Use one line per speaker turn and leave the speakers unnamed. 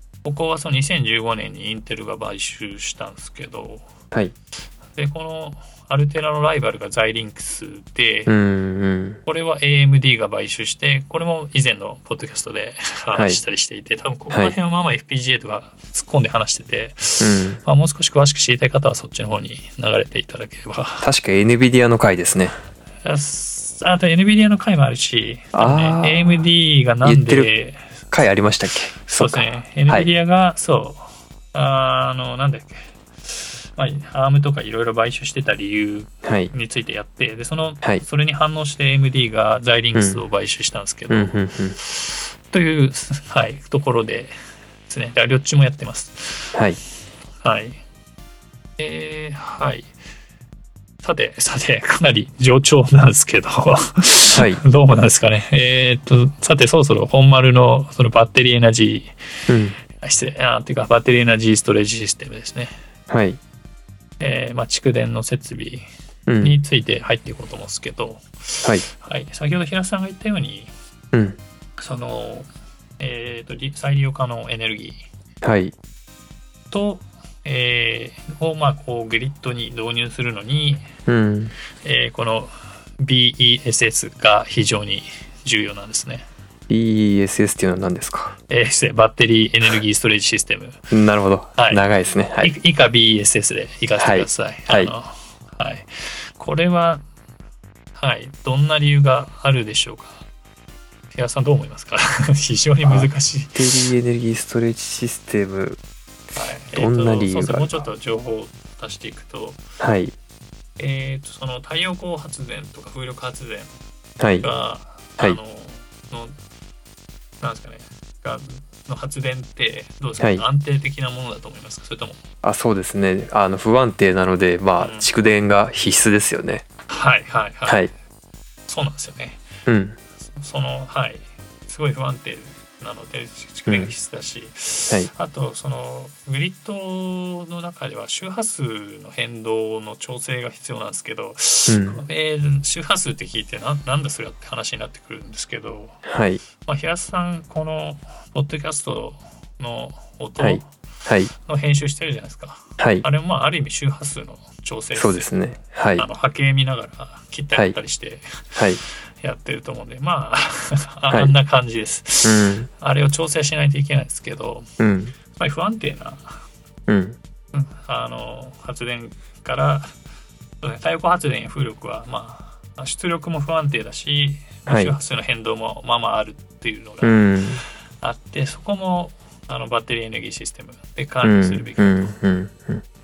ここはその2015年にインテルが買収したんですけど、
はい
で、このアルテラのライバルがザイリンクスで、
うんうん
これは AMD が買収して、これも以前のポッドキャストで
い
話したりしていて、多分ここら辺はまあまあ FPGA とか突っ込んで話してて、
うん
まあ、もう少し詳しく知りたい方はそっちの方に流れていただけれ ば。
確か NVIDIA の回ですね
あすあと NVIDIA の回もあるし、
あー
あのね AMD がなん
言って
で、
回ありましたっけ
そうですね。NVIDIA が、そう、あの、なんだっけ、まあ、ARM とかいろいろ買収してた理由
はい
についてやって、で、その、
はい
それに反応して AMD がザイリンクスを買収したんですけど、
うんうんうん
という、はい、ところでですね。だから、両ちもやってます。
はい
はい。えーはい。さて、さて、かなり冗長なんですけど、はい どうもなんですかね。えーっと、さて、そろそろ本丸のそのバッテリーエナジ
うん。
ー、あ失礼、あーっていうか、バッテリーエナジーストレージシステムですね。
はい。
えーまあ、蓄電の設備
うん。
について入っていこうと思うんですけど、
はい。
はい、先ほど平田さんが言ったように、
うん。
その、えーっとリ、再利用可能エネルギ
はい。
ーと、えーを、まあ、こう、グリッドに導入するのに、
うん。
えーこの BESS が非常に重要なんですね。
BESS っていうのは何ですか
えー失礼バッテリーエネルギーストレージシステム。
なるほど。
はい
長いですね。はい。
い以下 BESS でいかせてください。
はい
あのはいこれは、はい、どんな理由があるでしょうか平田さんどう思いますか 非常に難しい。
バッテリーエネルギーストレージシステム。
はい
どんな理由が
えーとそうですねもうちょっと情報を足していくと、
はい。
えー、とその太陽光発電とか風力発電
はい。
が、
はい
あの、の、なんですかね、がの発電って、どうですか、
はい
安定的なものだと思いますか、それとも、
あ、そうですね。あの、不安定なので、まあ
うん、
蓄電が必須ですよね。
はいはいはい、
はい。
そうなんですよね。
うん。
その、はい、すごい不安定なので、蓄電が必須だし、
はい
あと、その、グリッドの中では、周波数の変動の調整が必要なんですけど、
ん
えー周波数って聞いてな、なんだそれはって話になってくるんですけど、
はい。
まあ、平田さん、このポッドキャストの音
はいはい。
の編集してるじゃないですか。
はい
あ。れもまあある意味周波数の調整
そうですね。はい。
あの波形見ながら切ったりやったりして
はい。
やってると思うんで、まあ
はい
あんな感じです、
うん。
あれを調整しないといけないですけど、
うん。
まあ、不安定な
うん。
うんあの発電からそうね太陽光発電や風力はまあ出力も不安定だし
はい
周波数の変動もまあまああるっていうの
う
が
ん。
あって、そこもあのバッテリーエネルギーシステムで
う
管
ん。
理するべき
う
だと
ん。うん。うん